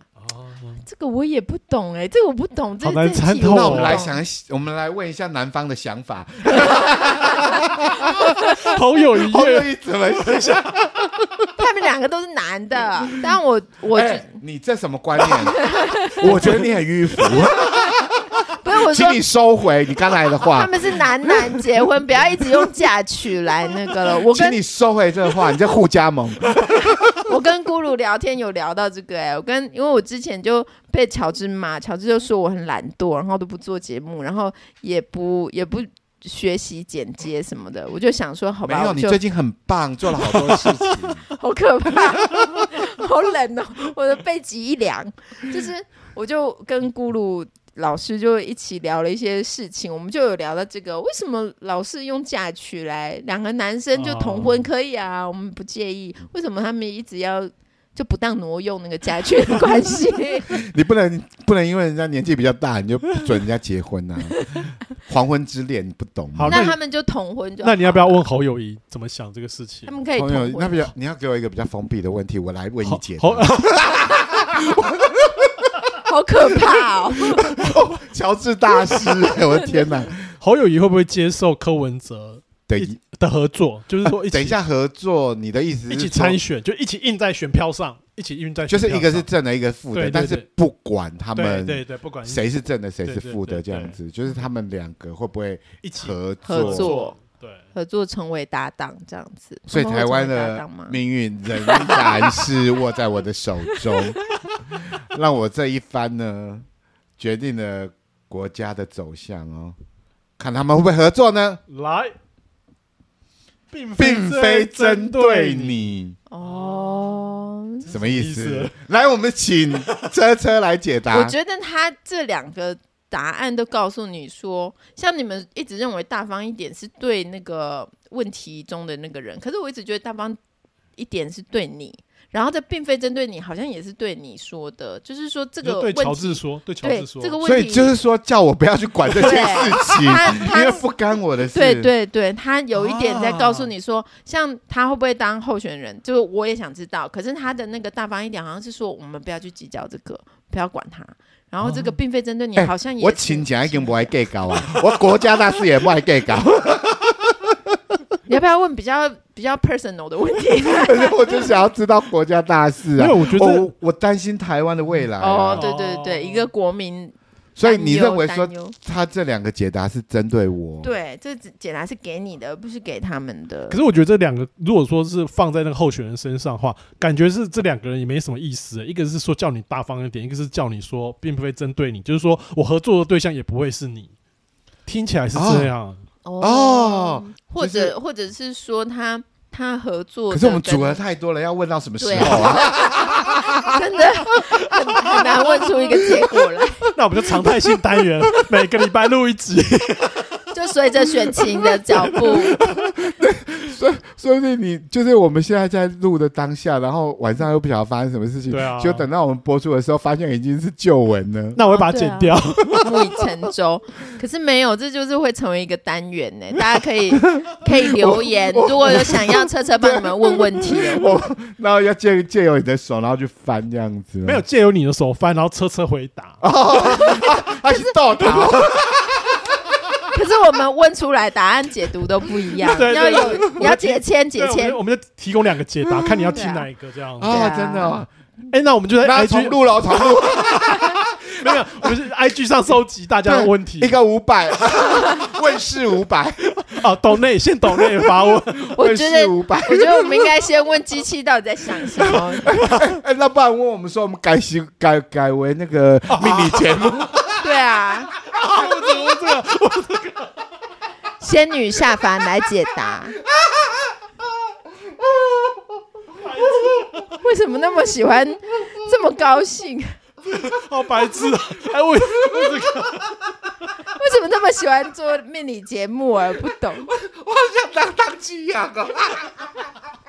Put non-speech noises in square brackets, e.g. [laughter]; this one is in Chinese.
哦，这个我也不懂哎、这个我不懂，这好难这一参题透哦不那我们来懂想一，我们来问一下男方的想法，好有 [laughs] 愉后悦，面怎么想？他们两个都是男 [laughs] 的，但我我、哎你这什么观念？我觉得你很迂腐，不是我说请你啊收回你刚才的他话，们是男男结婚，不要一直用嫁娶来那 [laughs] 个了。我请跟你啊收回这话，你在互加盟。我跟咕噜聊天有聊到这个哎、我跟因为我之前就被乔治骂，乔治就说我很懒惰，然后都不做节目，然后也不也不学习剪接什么的，我就想说好没吧，有，我你就最近很棒，做了好多事情。好可怕， [laughs] 好冷哦，我的背脊一凉。就是我就跟咕噜老师就一起聊了一些事情，我们就有聊到这个，为什么老是用嫁娶来？两个男生就哦同婚可以啊，我们不介意。为什么他们一直要就不当挪用那个嫁娶的关 [laughs] 系？你不能不能因为人家年纪比较大，你就不准人家结婚呐、黄昏之恋，你不懂吗好？那那你他们就同婚就好那你要不要问侯友谊怎么想这个事情他？们可以同朋友婚，那比较你要给我一个比较封闭的问题，我来为你解答。侯侯好可怕哦！ [laughs] 乔治大师， [laughs] 我的天哪！侯友谊会不会接受柯文哲等一的合作？就是说，等一，下合作，你的意思是一起参说，选，就一起印在选票上，一起印在就选票上是一个是正的，一个负的，对对但是对不管他对们对对，不管谁是正的，谁是对对负的，对这样子，就是他们两个会不会一起合合作？作对。合作成为搭档这样子，所以他们台会湾成为搭的档吗？命运仍然是握在我的手 [laughs] 中，让我这一番呢，决定了国家的走向哦。看他们会不会合作呢？来，并并非针对你，你，哦，什么意什么意思思？来，我们请车车来解答。我觉得他这两个答案都告诉你说，像你们一直认为大方一点是对那个问题中的那个人，可是我一直觉得大方一点是对你，然后这并非针对你，好像也是对你说的，就是说这你个说对问题，乔治说，对乔对治说，这个所问以题就是说，叫我不要去管这件事情，他因为他不干我的事。对对对，他有一点在告啊诉你说，像他会不会当候选人，就是我也想知道。可是他的那个大方一点，好像是说我们不要去计较这个，不要管他。然后这个哦并非针对你，哎好像也我是请假已经不爱 gay 搞啊， [laughs] 我国家大事也不爱 gay 搞， [laughs] 你要不要问比较比较 personal 的问 [laughs] 题？可是 [laughs] 我就想要知道国家大事啊没。有，我觉得我我担心台湾的未来、啊哦，，对对对，一个国民所以担你忧认为哦担说忧他这两个解答是针对我？，对，这只解答是给你的，不是给他们的可。是我觉得这两个，如果说是放在那个候选人身上的话，感觉是这两个人也没什么意思欸。一个是说叫你大方一点，一个是叫你说并不会针对你，就是说我合作的对象也不会是你。听起来是啊这样，哦，或就是者或者是说他他合作的可跟，是我们组合太多了，要问到什么时对候啊？ [laughs] 真的很很难问出一个结果 [laughs] 来。那我们就常态性单元，每个礼拜录一集。就随着选情的脚步，说不定你就是我们现在在录的当下，然后晚上又不晓得发生什么事情，对啊就等到我们播出的时候，发现已经是旧闻了。 [laughs] 那我会把它剪啊掉。木已成舟。可是没有，这就是会成为一个单元呢。大家可以可以留言，如果有想要车车帮你们问问题的话，我 [laughs] 然后要借借由你的手，然后去翻这样子，没有，借由你的手翻，然后车车回答。他去逗他，可是我们问出来答案解读都不一样，对对要有对你要解签对解签我们就，我们就提供两个解答，看你要听对啊哪一个这样。啊啊，真的哦，哎，那我们就在那 IG 重录了，重录没有，我 [laughs] 们是 IG 上收集大家的问题 [laughs] 一个五 [laughs] 百，问世五百，啊，抖内先抖内发问。我问觉得世。五百。我觉得我们应该先问机器到底在想什么， [laughs] 哎，那不然问我们说，我们改型改改为那 [laughs] 个命理节目，对啊，仙女下凡来解答。为什么那么喜欢这么高兴？为好白痴啊！哎， [laughs] 我什么那么喜欢做命理节目啊？不懂。像当当机一样啊 [laughs]